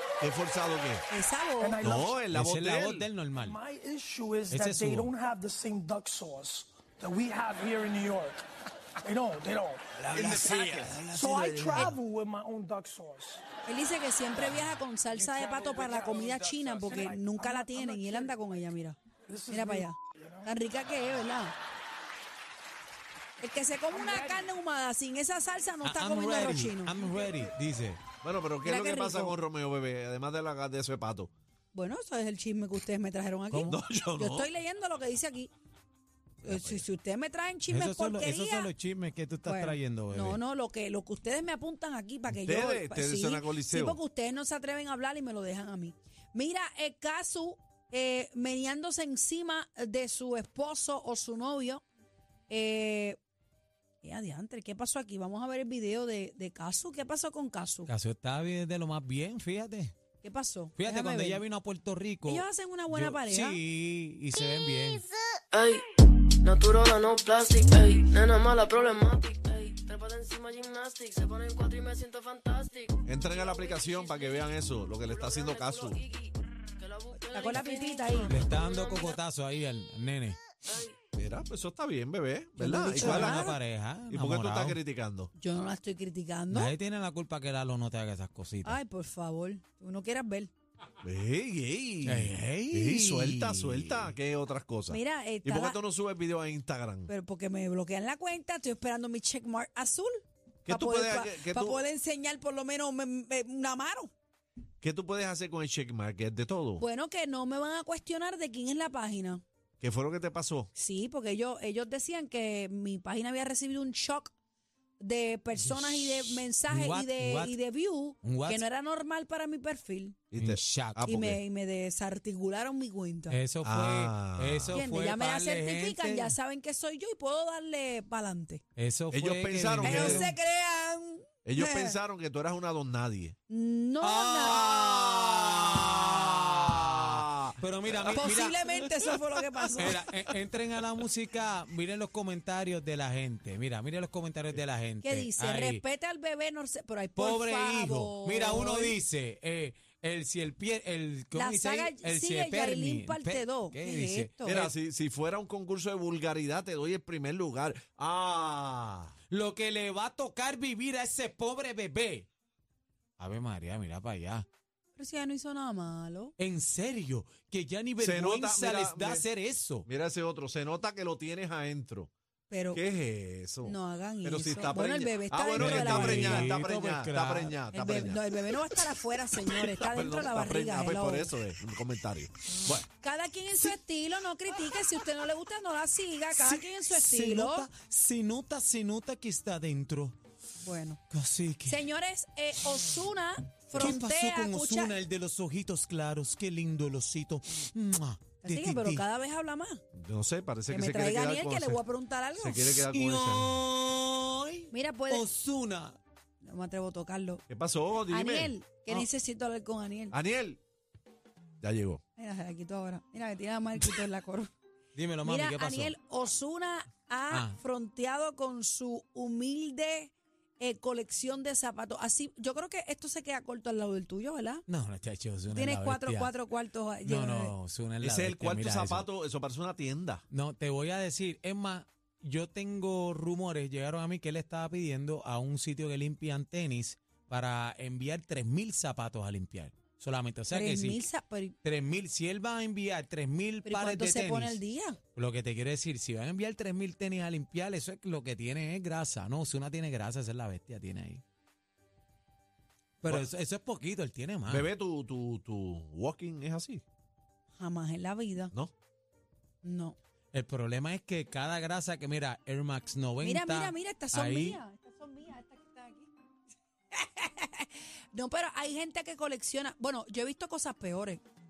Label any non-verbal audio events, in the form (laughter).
¿Qué forzado que? Esa voz. And I No, love. es Oh, la Esa voz es de la él. voz del normal. My issue is Ese that es they su voz. don't have the same duck sauce that we have here in New York. They don't. They don't. In the packet. So I Ah, travel with my own duck sauce. Él dice que siempre viaja con salsa de pato para la comida china porque nunca la tienen y él anda con ella, mira. Mira para allá. Tan rica que es, ¿verdad? El que se come una carne ahumada sin esa salsa no está I'm comiendo arroz ready, chino. I'm ready, dice. Bueno, pero ¿qué Mira es lo qué que pasa rico. con Romeo, bebé? Además de, la, de ese pato. Bueno, eso es el chisme que ustedes me trajeron aquí. No, yo no. pues. estoy leyendo lo que dice aquí. Eh, si, si ustedes me traen chismes Esos son, los, Pues porquería... esos son los chismes que tú estás bueno, trayendo, bebé. No, no, lo que, lo que ustedes me apuntan aquí para que yo... Ustedes, ustedes sí, son a Coliseo. sí, porque ustedes no se atreven a hablar y me lo dejan a mí. Mira, el caso eh, meneándose encima de su esposo o su novio. Eh, eh, adiantre, ¿qué pasó aquí? Vamos a ver el video de, de Casu. ¿Qué pasó con Casu? Casio está bien de lo más bien, fíjate. ¿Qué pasó? Fíjate, Déjame cuando ver. ella vino a Puerto Rico. Ellos hacen una buena yo- pareja. Sí, y se ven bien. Ey, natural, no plastic, ey, nena mala, problematic, ey, trépate encima gymnastics, se ponen cuatro y me siento fantástico. Entrega la aplicación para que vean eso, lo que le está haciendo caso. Está con la pitita ahí. Le está dando cocotazo ahí al al nene. Mira, pues eso está bien, bebé, Yo no he ¿verdad? ¿Y, dicho cuál- Igual una nada. pareja. ¿Y por qué tú estás enamorado. criticando? Yo no la estoy criticando. Nadie tiene la culpa que Lalo no te haga esas cositas. Ay, por favor, tú no quieras ver. ¡Ey, ey! Ey, ey. Ey, suelta, suelta! ¿Qué otras cosas? Mira, ¿Y está por qué la- tú no subes video a Instagram? pero porque me bloquean la cuenta, estoy esperando mi checkmark azul. ¿Qué para tú poder, puedes- pa- qué- qué pa tú- poder enseñar por lo menos me- me- una mano. ¿Qué tú puedes hacer con el check mark? ¿Es de todo? Bueno, que no me van a cuestionar de quién es la página. ¿Qué fue lo que te pasó? Sí, porque ellos, ellos decían que mi página había recibido un shock de personas y de mensajes What, y de, what, y de view what? que no era normal para mi perfil. Y En te- shock. Ah, Eh, Y ¿por me, qué? y me desarticularon mi cuenta. Eso fue. Ah. Eso ¿Entiendes? fue. Ya me la par de certifican, gente. ya saben que soy yo y puedo darle para adelante. Eso fue. Ellos que pensaron Que no vinieron- se crean. (laughs) Eh, Ellos pensaron que tú eras una don nadie. No, Ah. Pero mira, no. mi- mira. Posiblemente eso fue lo que pasó. mira, en- entren a la música, miren los comentarios de la gente. Mira, miren los comentarios de la gente. ¿Qué dice? Ahí. Respeta al bebé, no sé, pero hay por Pobre hijo. favor. Mira, uno dice, eh, el si el pie, el ¿cómo La dice saga ahí? el sigue, Yailin parte Pe- dos. ¿Qué ¿Qué es dice? esto? Mira, si, si fuera un concurso de vulgaridad, te doy el primer lugar. ¡Ah! Lo que le va a tocar vivir a ese pobre bebé. Ave María, mira para allá. Pero si ya no hizo nada malo. En serio, que ya ni Se nota, vergüenza mira, les da mira. hacer eso. Mira ese otro. Se nota que lo tienes adentro. Pero ¿Qué es eso? no hagan Pero eso. si está bueno, el preña- bebé está ah, bueno, dentro que de está la está barriga. preñada, está barriga. preñada, Pues está claro. preñada, El está bebé, no, preñada. el bebé no va a estar afuera, señores. (laughs) Está Perdón, dentro de la está barriga. eh, preñada, pues, hello. por eso es un (gasps) comentario. Bueno, Cada quien en su estilo, no critique. Si usted no le gusta, no la siga. Cada Sí, quien en su Se estilo. nota, se nota, se nota que está dentro. Bueno. Así que. Señores, eh, Osuna ¿Qué frontea. pasó con escucha- Osuna, el de los ojitos claros? Qué lindo el osito. Mua, Así ti, que, ti, pero ti. cada vez habla más. no sé, parece Que que, me se quiere traiga quedar (laughs) Daniel con que le ese- voy a preguntar algo. Se quiere quedar con Y ese. hoy, Mira, puede. Osuna no me atrevo a tocarlo. ¿Qué pasó? Dime. Aniel, que Ah. necesito hablar con Aniel. Ah. Aniel. Ya llegó. Mira, se la quito ahora. Mira, que tiene la mano y quito en (laughs) la corona. Dímelo, mami, Mira, ¿qué pasó? Aniel, Osuna ha Ah. fronteado con su humilde eh, colección de zapatos. Así, yo creo que esto se queda corto al lado del tuyo, ¿verdad? No, no, chacho, Ozuna es Tienes la cuatro, bestia. cuatro cuartos eh, ahí No, llenos de- no, Ozuna es la Ese es el bestia, cuarto mira eso. zapato, eso. parece una tienda. No, te voy a decir, es más, yo tengo rumores, llegaron a mí que él estaba pidiendo a un sitio que limpian tenis para enviar 3.000 zapatos a limpiar. Solamente, o sea que Tres sí. mil sa- pero, 3.000, si él va a enviar 3.000 pero ¿y pares ¿cuánto de se tenis. pone el día? Lo que te quiero decir, si van a enviar 3.000 tenis a limpiar, eso es lo que tiene es grasa. No, si una tiene grasa, esa es la bestia, tiene ahí. Pero Bueno. eso, eso es poquito, él tiene Ah. más. Bebé, tu, tu, tu walking es así, Jamás en la vida. ¿no? No. El problema es que cada grasa que, mira, Air Max 90. Mira, mira, mira, estas son ahí, mías. Estas son mías, estas que están aquí. (laughs) no, pero hay gente que colecciona. Bueno, yo he visto cosas peores.